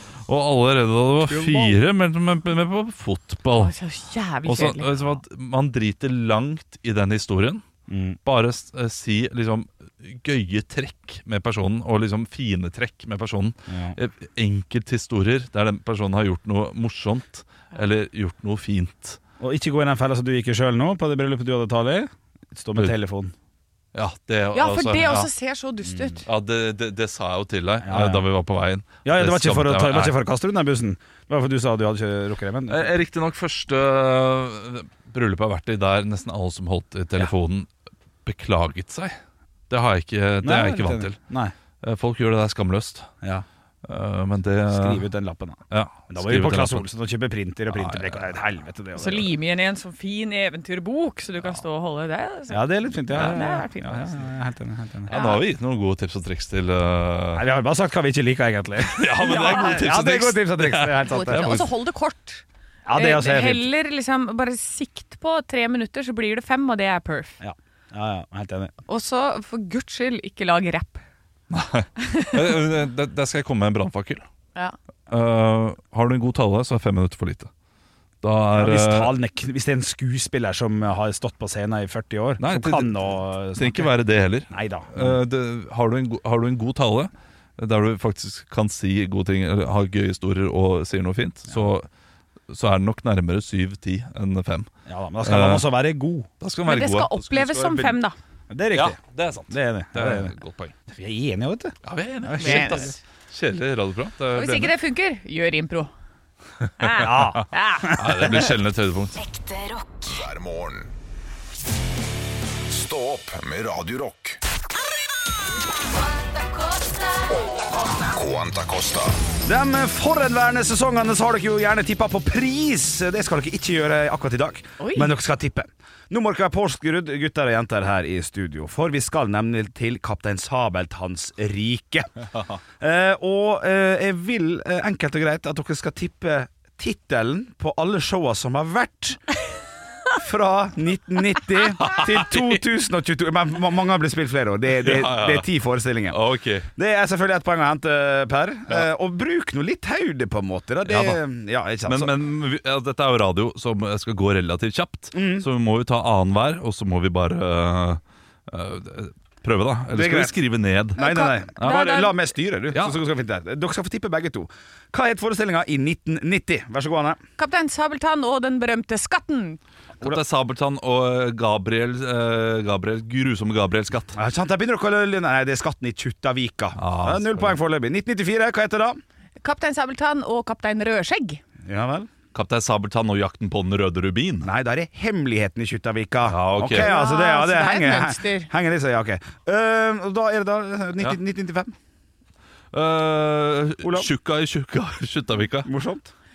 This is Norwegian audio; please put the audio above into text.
Og allerede da du var fire, men men- men på fotball. Å, så jævlig Og så kjedelig. liksom at Man driter langt i den historien. Mm. Bare s- eh, si liksom gøye trekk med personen, og liksom fine trekk med personen. Ja. Eh, Enkelthistorier der den personen har gjort noe morsomt, eller gjort noe fint. Og ikke gå i den fella som du gikk i sjøl nå, på det bryllupet du hadde tale i. Stå med Brud- telefon. Ja, det, Ja, for altså, det ja. også ser så dust ut. Ja, det, det, det sa jeg jo til deg Ja, ja. eh, da vi var på veien. Ja, ja, det var ikke for å, skammet jeg ta, det meg. var ikke for å kaste rundt den bussen. Det var for du sa du hadde ikke rukket det, men Eh, Riktignok første eh, bryllupet jeg har vært i der nesten alle som holdt i telefonen, beklaget seg. Det, har jeg ikke, det Nei, er jeg ikke vant til. Nei. Eh, Folk gjør det der skamløst. Ja. Eh, Men det Skriv ut den lappen, da. Ja, Men da var vi på skriv Claes til Olsen og kjøpe printer Ja, og printerblekk. og det er et Helvete, det. Og så lime igjen i en sånn fin eventyrbok, så du kan stå og holde det. altså. Så. Ja, det er litt fint. Ja, Ja, det ja, er fint. ja, ja, ja, helt enig. Helt enig. Ja, nå har vi gitt noen gode tips og triks til eh, Nei, vi har bare sagt hva vi ikke liker, egentlig. Ja, men det er gode tips Ja, og det er triks. gode tips og triks. Det er helt sant. Gode det. tips. Og så hold det kort. Ja, det er også Eh, helt fint. Heller liksom bare sikt på tre minutter, så blir det fem, og det er perf. Ja, ja, ja helt enig. Og så, for guds skyld, ikke lag rap. Eh, eh, Der der skal jeg komme med en brannfakkel. Ja. Eh, har du en god tale, så er fem minutter for lite. Da Ja, er hvis, eh, talen er, kn- hvis det er en skuespiller som har stått på scenen i 40 år, Nei, som det- kan å Det trenger ikke være det heller. Nei da. Eh, det, har, du en, go- har du en god tale eh, der du faktisk kan si gode ting, eller har gøye historier og sier noe fint, så, så er det nok nærmere syv-ti enn fem. Ja, da, men da skal Eh. man også være god. Da skal den Men være det god, skal da. Da du- oppleves skal som være fem, da. Det er veldig- Ja, riktig. det er sant. Det er enig. Det er et godt poeng. Vi er enige, vet du. Ja, vi er enige. Ja, Shit, shit, ass. Kjedelig radioprogram. Det Og ble- hvis ikke det funker, gjør impro. Ja. Ja. Nei, det blir sjelden et høydepunkt. Ekte rock. hver morgen. Stå opp med Radio Rock. Quanta Costa. De forhenværende sesongene så har dere jo gjerne tippa på pris. Det skal dere ikke gjøre akkurat i dag, Oi. men dere skal tippe. Nå må dere være påskrudd, gutter og jenter her i studio, for vi skal nemlig til Kaptein Sabeltanns rike. Eh, og eh, jeg vil eh, enkelt og greit at dere skal tippe tittelen på alle showa som har vært. Fra 1990 til 2022. Men ma- mange har blitt spilt flere år. Det, det, Ja, ja. det er ti forestillinger. Ok. Det er selvfølgelig et poeng å hente, Per. Eh, og bruk nå litt hodet, på en måte. Da. Det, Ja ja, da. ikke sant? Men, Så- men vi- ja, dette er jo radio som skal gå relativt kjapt, Mm. så vi må jo ta annenhver, og så må vi bare øh, øh, prøve, da. Det Eller er skal greit. vi skrive ned? nei, nei, nei. Ja. Da- Bare da- la meg styre, du. Ja. Så, så skal vi finne det. Dere skal få tippe begge to. Hva het forestillinga i 1990? Vær så god, Anne. Kaptein Sabeltann og den berømte skatten. Kaptein Sabeltann og Gabriel, eh, Gabriel grusomme Gabriel Skatt. Ja, ikke sant, der begynner dere å lø- Nei, det er Skatten i Kjuttaviga. Ja, Ja, Null poeng foreløpig. 1994, hva heter det da? Kaptein Sabeltann og kaptein Rødskjegg. Ja vel? Kaptein Sabeltann og Jakten på den røde rubin. Nei, da er det Hemmeligheten i Kjuttaviga. Ja, ok. altså det, Ja, ja, det, Ah, så det er et henger, mønster. henger litt, så ja, ok. Eh, og da er det da eh, 90, 1995. Uh, Olav? tjukka i tjukka Kjuttaviga. Morsomt.